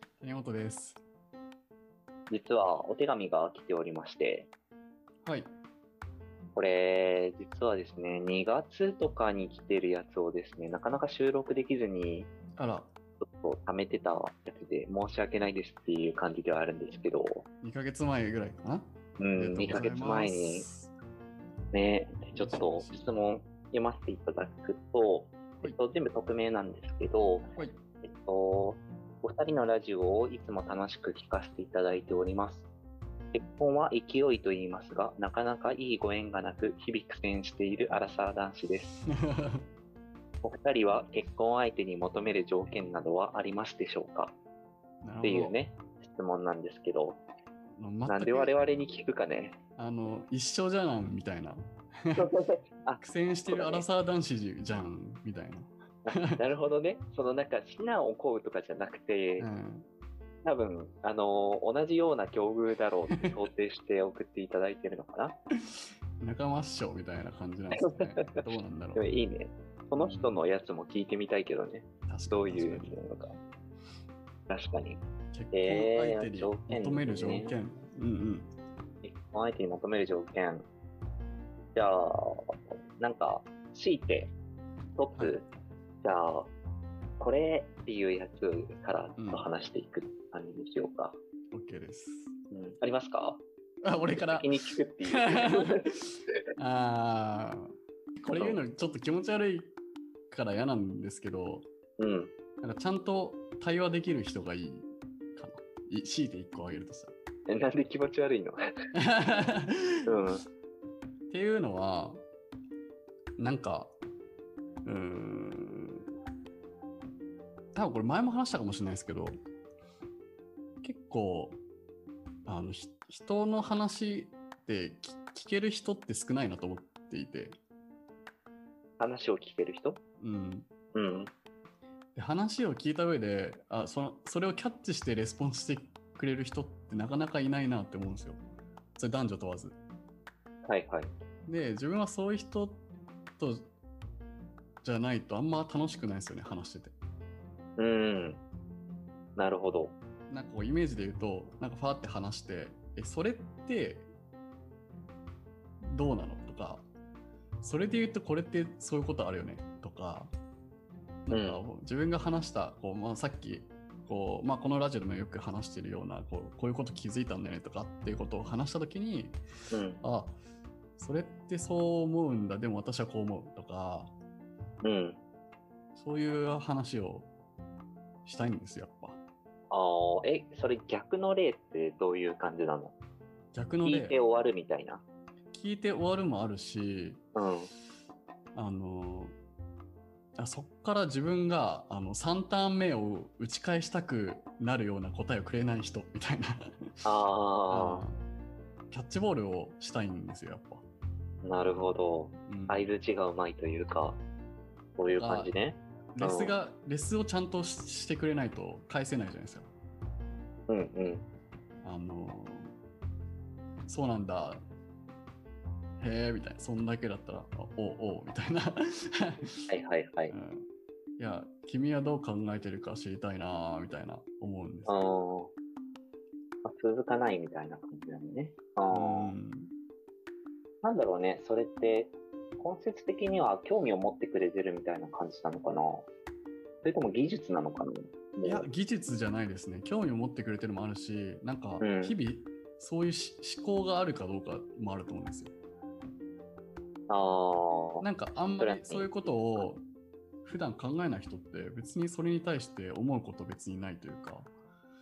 宮本です。実はお手紙が来ておりまして、はい。これ、実はですね、2月とかに来てるやつをですね、なかなか収録できずに、あら、ちょっと貯めてたやつで、申し訳ないですっていう感じではあるんですけど、 2ヶ月前ぐらいかな。うん、2ヶ月前にね、ちょっと質問読ませていただくと、えはいっと、全部匿名なんですけど、はいえっと、お二人のラジオをいつも楽しく聞かせていただいております。結婚は勢いと言いますが、なかなかいいご縁がなく、日々苦戦しているアラサー男子 です。お二人は結婚相手に求める条件などはありますでしょうかなるほどっていう。ね、質問なんですけど、あのなんで我々に聞くかね。 全くあの一緒じゃんみたいな。あ苦戦してるアラサー男子じゃんみたいな。なるほどね。そのなんか、指南を請うとかじゃなくて、うん、多分あの同じような境遇だろうって想定して送っていただいてるのかな仲間っしょみたいな感じなんです かね。どうなんだろでもう。いいねその人のやつも聞いてみたいけどね確かにどういう確かにのか確かに結婚え相ー手に求める条条件。うんうん。結婚相手に求める条件じゃあなんか強いて一つ、はいじゃあこれっていうやつからちょっと話していく感じにしようか、 OK です。うんありますかあ、俺から先。に聞くってい うあーこれ言うのちょっと気持ち悪いから嫌なんですけど、うんなんかちゃんと対話できる人がいいかな。い強いて1個あげるとしたら。えなんで気持ち悪いのうんっていうのは、なんか、うーん、多分これ前も話したかもしれないですけど、結構、あの、ひ人の話って聞聞ける人って少ないなと思っていて、話を聞ける人うん、うん。で話を聞いた上であそのそれをキャッチしてレスポンスしてくれる人ってなかなかいないなって思うんですよそれ男女問わずはいはい。で自分はそういう人とじゃないとあんま楽しくないですよね話しててうん。なるほど。なんかこうイメージで言うとなんかファーって話してえそれってどうなのとかそれで言うとこれってそういうことあるよねとかなんか自分が話したこう、まあ、さっきこう、まあ、このラジオでもよく話してるようなこうこういうこと気づいたんだよねとかっていうことを話した時にうん。あそれってそう思うんだでも私はこう思うとかうん。そういう話をしたいんですよやっぱああ、え、それ逆の例ってどういう感じなの逆の聞い例て終わるみたいな。聞いて終わるもあるしうん。あのあそっから自分があの3ターン目を打ち返したくなるような答えをくれない人みたいなあうんキャッチボールをしたいんですよやっぱ、あ、なるほど。うん相づちがうまいというか、そういう感じね。レスがレスをちゃんとししてくれないと返せないじゃないですかうんうん。あのそうなんだへえみたいなそんだけだったらあおうおうみたい な、。はいはいはいうん、いや君はどう考えてるか知りたいなみたいな思うんですけああどー。まあ続かないみたいな感じなのね。ああ。うんなんだろうね、それって、根節的には興味を持ってくれてるみたいな感じなのかなそれとも技術なのかないいや、技術じゃないですね興味を持ってくれてるのもあるしなんかうん日々そういうし思考があるかどうかもあると思うんですよあーなんかあんそまりれはねそういうことを普段考えない人って別にそれに対して思うこと別にないというか